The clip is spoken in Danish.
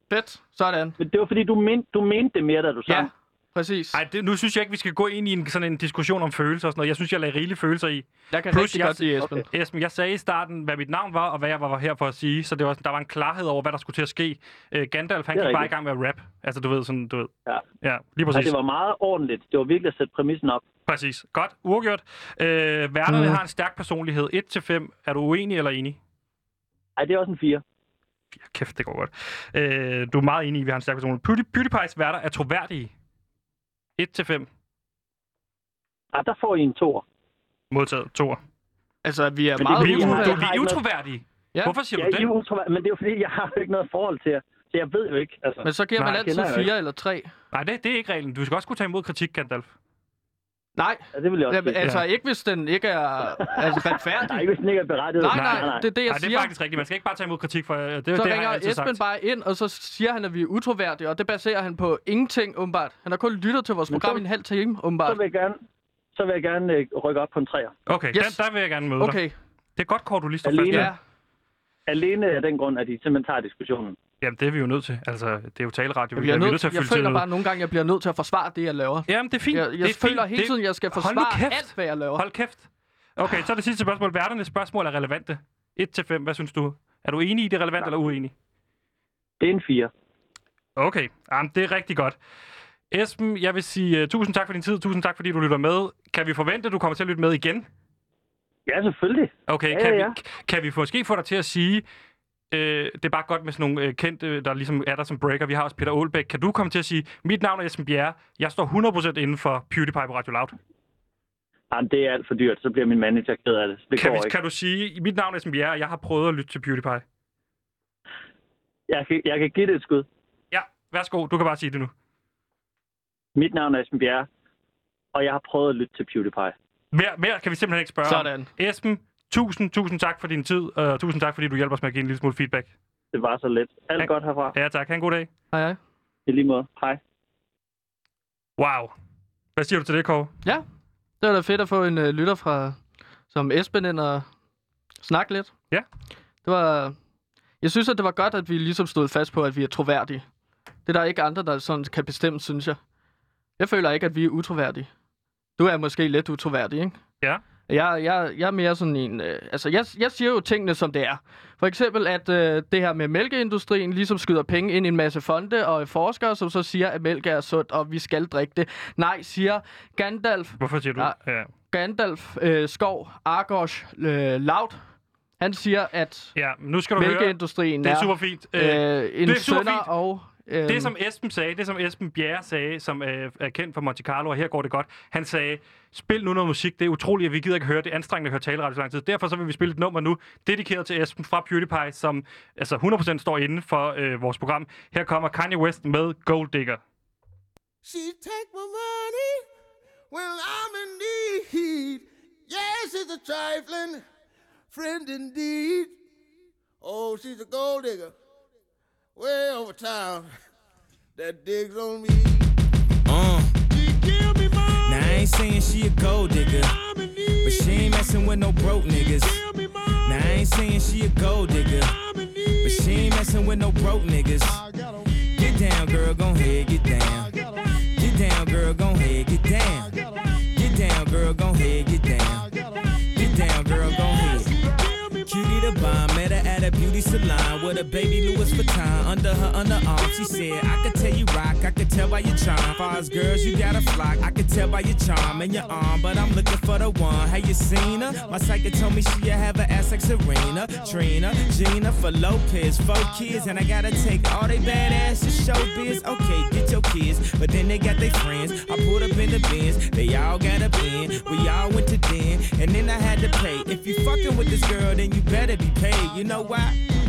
Fedt. Sådan. Men det var fordi, du, men, du mente det mere, da du sang. Ja, præcis. Ej, det, nu synes jeg ikke, vi skal gå ind i en, sådan en diskussion om følelser og sådan noget. Jeg synes, jeg lagde rigelige følelser i. Jeg kan plus, rigtig jeg- godt lide Esben. Okay. Esben, jeg sagde i starten, hvad mit navn var, og hvad jeg var her for at sige, så det var, sådan- der var en klarhed over, hvad der skulle til at ske. Øh, Gandalf, han Det gik bare er i rigtigt. gang med at rap. Altså, du ved, sådan, du ved. Ja. Ja, lige præcis. Og det var meget ordentligt. Det var virkelig at sætte præmissen op. Præcis. Godt. Uafgjort. Øh, værterne mm. har en stærk personlighed. 1-5. Er du uenig eller enig? Ej, det er også en fire. Ja, kæft, det går godt. Øh, du er meget enig i, at vi har en stærk personlighed. Pewdie- PewDiePie's værter er troværdige. 1-5. Ej, der får I en toer. Modtaget. Toer. Altså, vi er Men meget Vi er, jeg u- har- du, ude. jeg vi har er ikke noget- utroværdige. Ja. Hvorfor siger Jeg du er det? ikke utrovær, men det er jo fordi, jeg har jo ikke noget forhold til jer. Så jeg ved jo ikke. Altså, Men så giver Nej, man det altid kender jeg jo fire eller tre. Nej, det, det er ikke reglen. Du skal også kunne tage imod kritik, Gandalf. Nej, Ja, det vil jeg også Jamen, sige. altså ikke hvis den ikke er altså, Der retfærdig. er ikke, hvis den ikke er berettiget. Nej, nej, nej, det er det, jeg Nej, det er siger. faktisk rigtigt. Man skal ikke bare tage imod kritik for... øh, Det, det Så har det jeg ringer altid Esben sagt. bare ind, og så siger han, at vi er utroværdige, og det baserer han på ingenting, åbenbart. Han har kun lyttet til vores Men så- program i en halv time, Så åbenbart. vil jeg gerne, så vil jeg gerne øh, rykke op på en træer. Okay, Yes. yes. der, der vil jeg gerne møde dig. Okay, Det er godt kort, du lige står Alene. fast. der. ja. Alene af den grund, at de simpelthen tager diskussionen. Jamen, det er vi jo nødt til. Altså, det er jo taleradio. Jeg, vi bliver er nødt, nødt til at jeg fylde tiden føler ud. bare nogle gange, jeg bliver nødt til at forsvare det, jeg laver. Jamen, det er fint. Jeg, det jeg er føler fint. hele Det- tiden, jeg skal Hold nu forsvare kæft. alt, hvad jeg laver. Hold kæft. Okay, så er det sidste spørgsmål. Værternes spørgsmål er relevante. 1-5, hvad synes du? Er du enig i det er relevant, eller uenig? Det er en fire. Okay, Jamen, det er rigtig godt. Esben, jeg vil sige uh, tusind tak for din tid. Tusind tak, fordi du lytter med. Kan vi forvente, at du kommer til at lytte med igen? Ja, selvfølgelig. Okay, Ja, kan, ja, vi, ja. kan vi måske få dig til at sige, øh, det er bare godt med sådan nogle øh, kendte, der ligesom er der som breaker. Vi har også Peter Aalbæk. Kan du komme til at sige, mit navn er Esben Bjerre. Jeg står 100% inden for PewDiePie på Radio Loud. Jamen, det er alt for dyrt. Så bliver min manager ked af det. Det Kan, går vi, ikke. kan du sige, mit navn er Esben Bjerre, og jeg har prøvet at lytte til PewDiePie? Jeg, kan, jeg kan give det et skud. Ja, værsgo. Du kan bare sige det nu. Mit navn er Esben Bjerre, og jeg har prøvet at lytte til PewDiePie. Mere, mere kan vi simpelthen ikke spørge om. Sådan. Esben, tusind, tusind tak for din tid, og tusind tak, fordi du hjælper os med at give en lille smule feedback. Det var så let. Alt Ja. godt herfra. Ja, tak. Ha' en god dag. Hej, hej. I lige måde. Hej. Wow. Hvad siger du til det, Kåre? Ja, det var da fedt at få en øh, lytter fra som Esben ind og snakke lidt. Ja. Det var, jeg synes, at det var godt, at vi ligesom stod fast på, at vi er troværdige. Det er der ikke andre, der sådan kan bestemme, synes jeg. Jeg føler ikke, at vi er utroværdige. Du er måske lidt utroværdig, ikke? Ja. Jeg, jeg, jeg er mere sådan en... Øh, altså, jeg, jeg siger jo tingene, som det er. For eksempel, at øh, det her med mælkeindustrien ligesom skyder penge ind i en masse fonde og forskere, som så siger, at mælk er sundt, og vi skal drikke det. Nej, siger Gandalf, Hvorfor siger du? Nej. Ja. Gandalf øh, Skov Argos øh, Laut. Han siger, at ja, nu skal du høre. mælkeindustrien Det er super fint. Øh, er øh, en det er super sønder fint. og... Øh, det, som Esben sagde, det, som Esben Bjerre sagde, som øh, er kendt fra Monte Carlo, og her går det godt, han sagde, spil nu noget musik, det er utroligt, at vi gider ikke høre det, er anstrengende at høre taleradio så lang tid. Derfor så vil vi spille et nummer nu, dedikeret til Esben fra PewDiePie, som altså 100% står inde for øh, vores program. Her kommer Kanye West med Gold Digger. She take my money when I'm in need. Yes, she's a trifling friend indeed. Oh, she's a gold digger way over town that digs on me. Uh, She give me money. now I ain't saying she a gold digger, I'm in need. but she ain't messing with no broke niggas. Give me money. Now I ain't saying she a gold digger, I'm in need. but she ain't messing with no broke niggas. I got a weed. Get down, girl, gon' head, get down. Got a weed. Get down, girl, gon' head, get down. Got a weed. Get down, girl, gon' head, get down. Got a weed. Get down, girl, gon' head. Give me money. Cutie the bomb, met her at a beauty salon with a baby Louis Vuitton under her underarm. She said, I could tell you rock, I could tell by your charm. Far as girls, you got a flock, I could tell by your charm and your arm. But I'm looking for the one. Have you seen her? My psychic told me she have an ass like Serena, Trina, Gina for Lopez, four kids, and I gotta take all they badass to showbiz. Okay, get your kids, but then they got their friends. I pulled up in the bins, they all got a bin. We all went to den, and then I had to pay. If you fucking with this girl, then you better be paid. You know why?